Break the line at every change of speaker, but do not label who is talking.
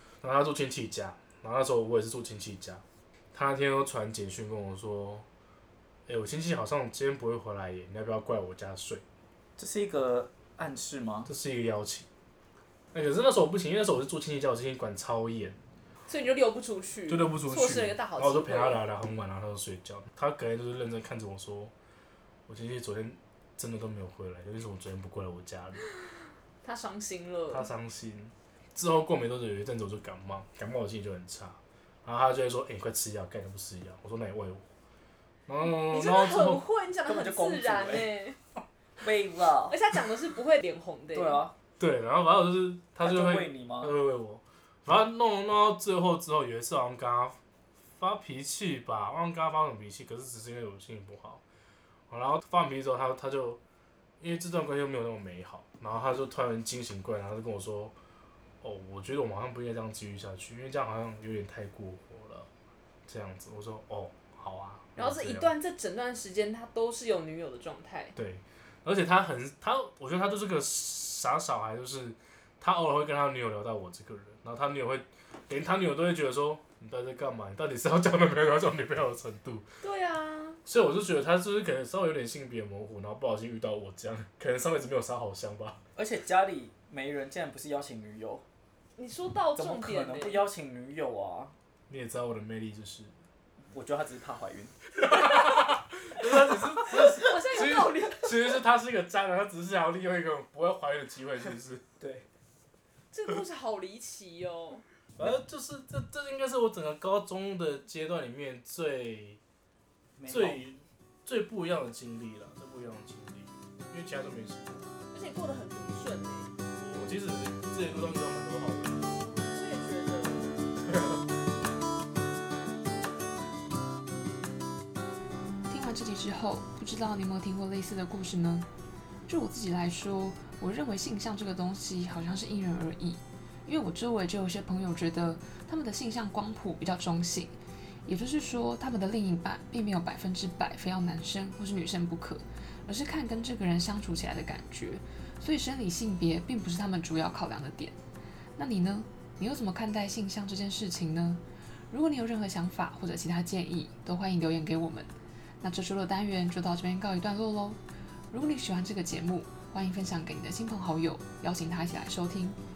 然后他住亲戚家，然后那时候我也是住亲戚家，他那天又传简讯跟我说：“哎、我亲戚好像今天不会回来耶，你要不要过来我家睡
这是一个暗示？”吗？
这是一个邀请。哎、可是那时候我不行，因为那时候我是住亲戚家，我亲戚管超严。
所以你就溜不出去，
就溜不出去，
错失了一个大好
然
机
后
会。
我就陪他聊聊很晚，然后他就睡觉。他隔天就是认真看着我说：“我亲戚昨天真的都没有回来，为什么昨天不过来我家里
他伤心？”
他
了，
伤心。之后过没多久，有一阵子我就感冒，感冒我心情就很差，然后他就会说：“哎、你快吃药，干什么不吃药？”我说：“那你喂我。”然后，
你
然
真
后
的
之后
很会，你讲的
根本就
很
公
自
主
然哎、
为了
而且他讲的是不会脸红的、欸
对，啊，
对，然后反正就是他就会
为你吗
他？会喂我，反正弄弄到最后之后，有一次好像跟他发脾气吧，忘了跟他发什么脾气，可是只是因为我心情不好，然后发完脾气之后，他他就因为这段关系又没有那么美好，然后他就突然惊醒过来，然后就跟我说：“哦，我觉得我们好像不应该这样继续下去，因为这样好像有点太过火了。”这样子，我说：“哦，好啊。”
然后这一
样
段这整段时间他都是有女友的状态，
对，而且他很他，我觉得他就是个傻小孩，就是他偶尔会跟他女友聊到我这个人，然后他女友会连他女友都会觉得说你到底在干嘛？你到底是要交男朋友，要交女朋友的程度。
对啊，
所以我就觉得他就是可能稍微有点性别模糊，然后不小心遇到我这样，可能上辈子没有杀好香吧。
而且家里没人，竟然不是邀请女友，
你说到
怎么
重
可
点呢、欸
能不邀请女友啊？
你也知道我的魅力就是，
我觉得她只是怕怀孕。
好像
其
有
实
道理。
其实是他是一个渣男，他只是想要利用一个不会怀孕的机会，是不是？
对，
这个故事好离奇哦，
反正就是这这应该是我整个高中的阶段里面最最最不一样的经历了，最不一样的经历，因为其他都没事。
而且过得很平顺哎、
我其实这一路上遇到蛮多好人。
所以觉得。
听完这集之后，不知道你有没有听过类似的故事呢？就我自己来说，我认为性向这个东西好像是因人而异，因为我周围就有些朋友觉得他们的性向光谱比较中性，也就是说，他们的另一半并没有百分之百非要男生或是女生不可，而是看跟这个人相处起来的感觉，所以生理性别并不是他们主要考量的点。那你呢？你又怎么看待性向这件事情呢？如果你有任何想法或者其他建议，都欢迎留言给我们。那这周的单元就到这边告一段落喽。如果你喜欢这个节目，欢迎分享给你的亲朋好友，邀请他一起来收听。